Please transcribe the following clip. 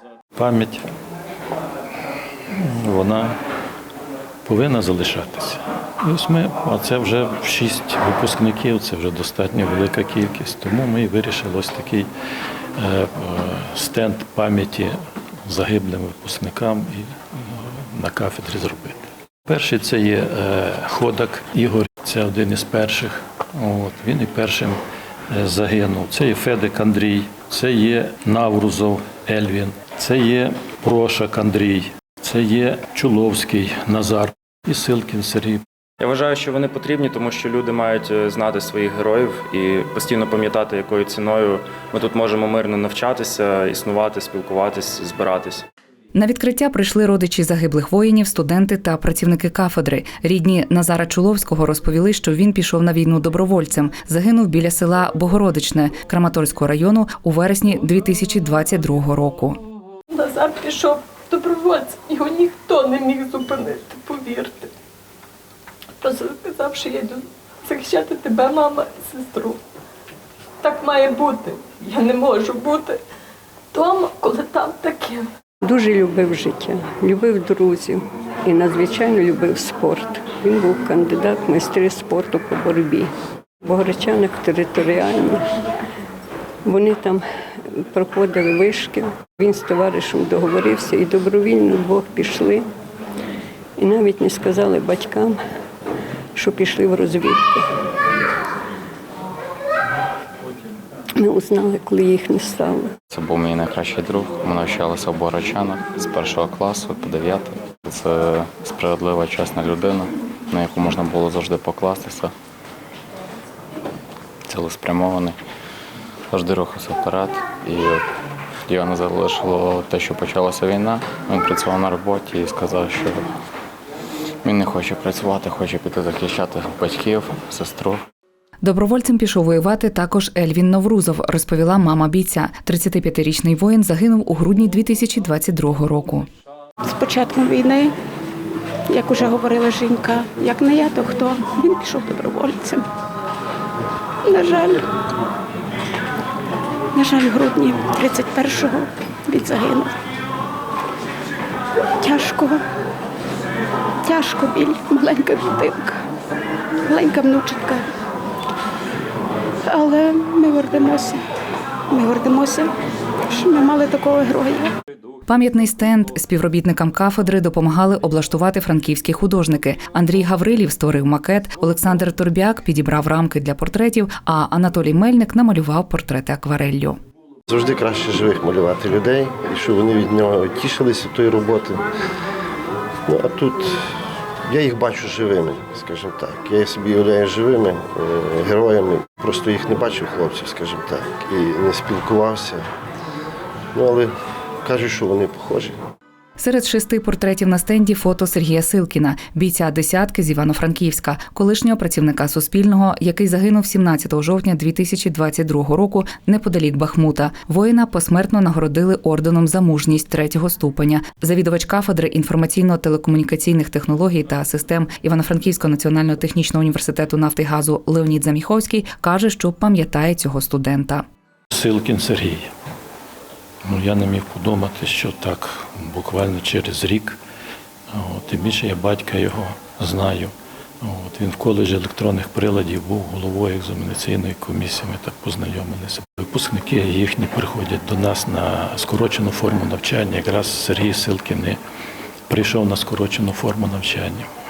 Пам'ять вона повинна залишатися. І ось ми, а це вже шість випускників, це вже достатньо велика кількість. Тому ми вирішили ось такий е, е, стенд пам'яті загиблим випускникам і е, на кафедрі зробити. Перший це є Ходак Ігор, це один із перших. От, він і першим загинув. Це є Федик Андрій, це є Наврузов Ельвін, це є Прошак Андрій, це є Чуловський Назар і Силкін Сергій. Я вважаю, що вони потрібні, тому що люди мають е, знати своїх героїв і постійно пам'ятати, якою ціною ми тут можемо мирно навчатися, існувати, спілкуватись, збиратись. На відкриття прийшли родичі загиблих воїнів, студенти та працівники кафедри. Рідні Назара Чуловського розповіли, що він пішов на війну добровольцем. Загинув біля села Богородичне Краматорського району у вересні 2022 року. Назар пішов добровольцем, його ніхто не міг зупинити, повірте. Просто сказав, що я йду захищати тебе, мама і сестру. Так має бути. Я не можу бути вдома, коли там таке. Дуже любив життя, любив друзів і надзвичайно любив спорт. Він був кандидат в майстри спорту по боротьбі. В Богородчанах територіальні. Вони там проходили вишки. Він з товаришем договорився і добровільно вдвох пішли. І навіть не сказали батькам, що пішли в розвідку. Ми узнали, коли їх не стало. Це був мій найкращий друг. Ми навчалися в Борочанах з першого класу по дев'ятий. Це справедлива, чесна людина, на яку можна було завжди покластися. Цілеспрямований, завжди рухався вперед. І його не залишило те, що почалася війна. Він працював на роботі і сказав, що він не хоче працювати, хоче піти захищати батьків, сестру. Добровольцем пішов воювати також Ельвін Новрузов, розповіла мама бійця. 35-річний воїн загинув у грудні 2022 року. З початком війни, як уже говорила жінка, як не я, то хто? Він пішов добровольцем. На жаль, на жаль, в грудні 31-го він загинув. Тяжко, тяжко біль, маленька дитинка, маленька внученька. Але ми гордимося. Ми гордимося, що ми мали такого героя. Пам'ятний стенд співробітникам кафедри допомагали облаштувати франківські художники. Андрій Гаврилів створив макет, Олександр Торбяк підібрав рамки для портретів, а Анатолій Мельник намалював портрети аквареллю. Завжди краще живих малювати людей, і щоб вони від нього тішилися тої роботи. Ну а тут я їх бачу живими, скажімо так. Я собі уявляю живими е, героями. Просто їх не бачив хлопців, скажімо так, і не спілкувався. Ну але кажуть, що вони похожі. Серед шести портретів на стенді фото Сергія Силкіна, бійця десятки з Івано-Франківська, колишнього працівника Суспільного, який загинув 17 жовтня 2022 року неподалік Бахмута. Воїна посмертно нагородили орденом за мужність третього ступеня. Завідувач кафедри інформаційно-телекомунікаційних технологій та систем Івано-Франківського національного технічного університету нафти і газу Леонід Заміховський каже, що пам'ятає цього студента. Силкін Сергій. Ну, я не міг подумати, що так буквально через рік. Тим більше я батька його знаю. От, він в коледжі електронних приладів був головою екзаменаційної комісії, ми так познайомилися. Випускники їхні приходять до нас на скорочену форму навчання. Якраз Сергій Силкін і прийшов на скорочену форму навчання.